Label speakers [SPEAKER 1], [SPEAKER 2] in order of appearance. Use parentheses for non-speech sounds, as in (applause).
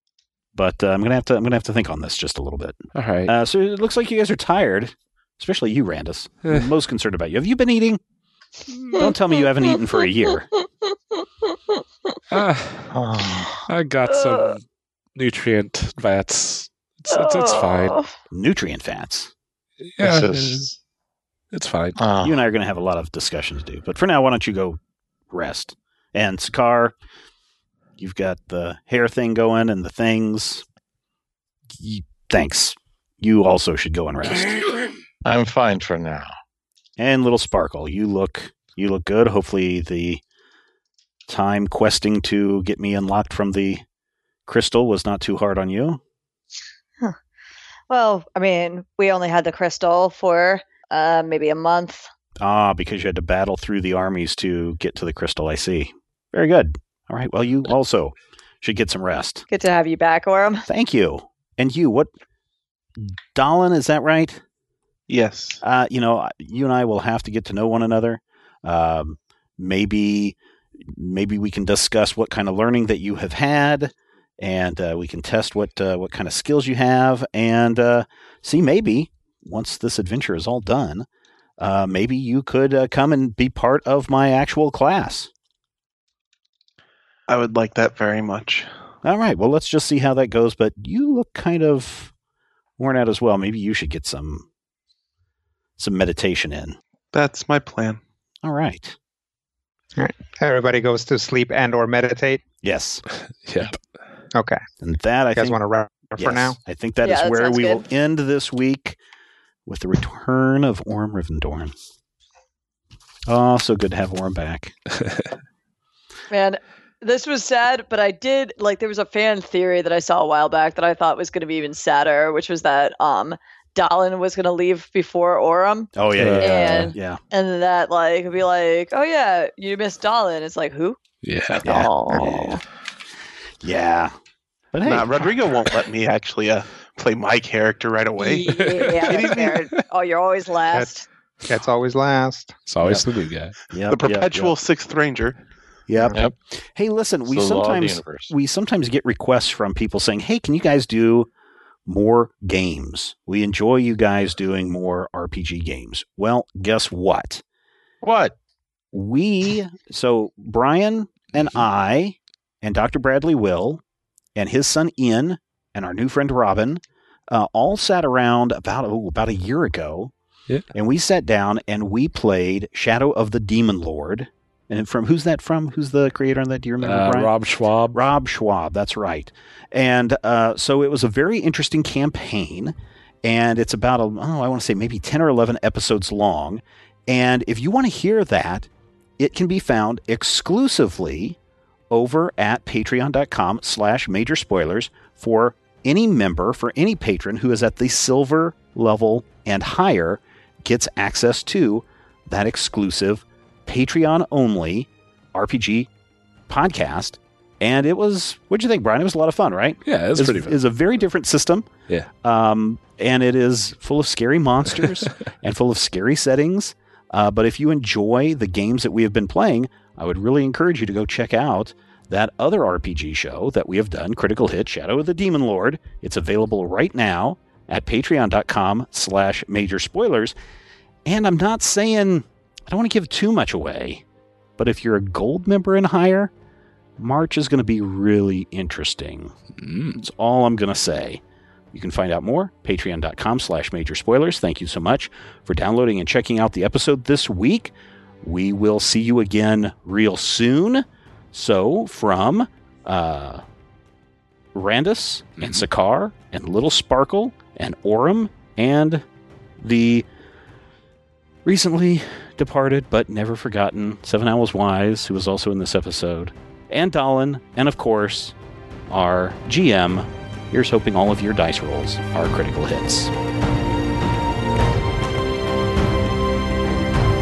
[SPEAKER 1] But uh, I'm gonna have to I'm gonna have to think on this just a little bit.
[SPEAKER 2] All right.
[SPEAKER 1] Uh, so it looks like you guys are tired, especially you, Randus.
[SPEAKER 2] Eh.
[SPEAKER 1] I'm most concerned about you. Have you been eating? Don't tell me you haven't eaten for a
[SPEAKER 3] (sighs) (laughs)
[SPEAKER 1] year.
[SPEAKER 2] Ah, I got some nutrient vats. It's, it's, it's fine.
[SPEAKER 3] Oh.
[SPEAKER 1] Nutrient fats.
[SPEAKER 2] Yeah,
[SPEAKER 4] This is-
[SPEAKER 2] it's fine.
[SPEAKER 4] Ah.
[SPEAKER 1] You and I are going to have a lot of discussion to do. But for now, why don't you go rest? And Sakar, you've got the hair thing going and the things. Y- thanks. You also should go and rest.
[SPEAKER 4] I'm fine for now.
[SPEAKER 1] And little Sparkle, you look you look good. Hopefully the time questing to get me unlocked from the crystal was not too hard on you.
[SPEAKER 3] (sighs) Well, I mean, we only had the crystal for uh maybe a month.
[SPEAKER 1] Ah, because you had to battle through the armies to get to the crystal. I see. Very good. All right. Well, you also should get some rest.
[SPEAKER 3] Good to have you back, Orm.
[SPEAKER 1] Thank you. And you, what? Dolan, is that right?
[SPEAKER 5] Yes.
[SPEAKER 1] Uh, you know, you and I will have to get to know one another. Um, maybe, maybe we can discuss what kind of learning that you have had, and uh, we can test what uh, what kind of skills you have, and uh, see maybe once this adventure is all done, uh, maybe you could uh, come and be part of my actual class.
[SPEAKER 5] I would like that very much.
[SPEAKER 1] All right. Well, let's just see how that goes. But you look kind of worn out as well. Maybe you should get some some meditation in.
[SPEAKER 5] That's my plan.
[SPEAKER 1] All right.
[SPEAKER 6] Everybody goes to sleep and or meditate.
[SPEAKER 1] Yes.
[SPEAKER 2] Yep.
[SPEAKER 6] Okay.
[SPEAKER 1] And that I
[SPEAKER 6] You guys
[SPEAKER 1] think
[SPEAKER 6] want to wrap
[SPEAKER 1] yes.
[SPEAKER 6] for now?
[SPEAKER 1] I think that is
[SPEAKER 3] Yeah, that
[SPEAKER 1] where
[SPEAKER 3] sounds
[SPEAKER 1] we will
[SPEAKER 3] good.
[SPEAKER 1] end this week with the return of Orm Rivendorn. Oh, so good to have Orm back.
[SPEAKER 3] Man, this was sad, but I did like there was a fan theory that I saw a while back that I thought was going to be even sadder, which was that um Dalin was going to leave before Orem,
[SPEAKER 1] Oh yeah, yeah,
[SPEAKER 3] and
[SPEAKER 1] yeah.
[SPEAKER 3] and that like would be like, oh yeah, you missed Dalin. It's like who?
[SPEAKER 2] Yeah.
[SPEAKER 1] Yeah.
[SPEAKER 3] Oh.
[SPEAKER 1] Yeah. But hey,
[SPEAKER 5] Nah, Rodrigo won't let me actually uh, play my character
[SPEAKER 7] (laughs)
[SPEAKER 5] right away. (laughs)
[SPEAKER 3] Yeah, that's fair. oh, you're always last.
[SPEAKER 6] That's always last.
[SPEAKER 2] It's always the new guy.
[SPEAKER 1] yep,
[SPEAKER 5] the
[SPEAKER 1] yep, yep.
[SPEAKER 5] perpetual sixth ranger.
[SPEAKER 1] Yep.
[SPEAKER 4] Yep.
[SPEAKER 1] Hey, listen,
[SPEAKER 4] It's
[SPEAKER 1] we
[SPEAKER 4] the law of the
[SPEAKER 1] sometimes
[SPEAKER 4] universe.
[SPEAKER 1] we sometimes get requests from people saying, "Hey, can you guys do more games? We enjoy you guys doing more RPG games." Well, guess what?
[SPEAKER 4] What?
[SPEAKER 1] We so
[SPEAKER 2] Mm-hmm.
[SPEAKER 1] Brian and I and Dr. Bradley Will and his son Ian and our new friend Robin uh, all sat around about oh, about a year ago,
[SPEAKER 2] Yeah.
[SPEAKER 1] and we sat down and we played Shadow of the Demon Lord. And from who's that from? Who's the creator on that? Do you remember?
[SPEAKER 2] Uh,
[SPEAKER 1] Brian?
[SPEAKER 2] Rob Schwab.
[SPEAKER 1] Rob Schwab, that's right. And uh, so it was a very interesting campaign, and it's about, a, oh, I want to say maybe 10 or 11 episodes long. And if you want to hear that, it can be found exclusively over at patreon.com slash major spoilers for any member, for any patron who is at the silver level and higher gets access to that exclusive Patreon only RPG podcast and it was what'd you think brian it was a lot of fun right
[SPEAKER 2] Yeah, it's pretty fun.
[SPEAKER 1] it's a very different system
[SPEAKER 2] Yeah.
[SPEAKER 1] um, and it is full of scary monsters
[SPEAKER 2] (laughs)
[SPEAKER 1] and full of scary settings uh, but if you enjoy the games that we have been playing i would really encourage you to go check out that other rpg show that we have done critical hit shadow of the demon lord it's available right now at patreon.com slash major spoilers and i'm not saying i don't want to give too much away but if you're a gold member and higher March is going to be really interesting.
[SPEAKER 2] Mm.
[SPEAKER 1] That's all I'm going to say. You can find out more patreon.com slash major spoilers. Thank you so much for downloading and checking out the episode this week. We will see you again real soon. So from uh, Randus and Sakar and Little Sparkle and Orim and the recently departed but never forgotten Seven Owls Wise, who was also in this episode, and Dolan, and of course, our GM. Here's hoping all of your dice rolls are critical hits.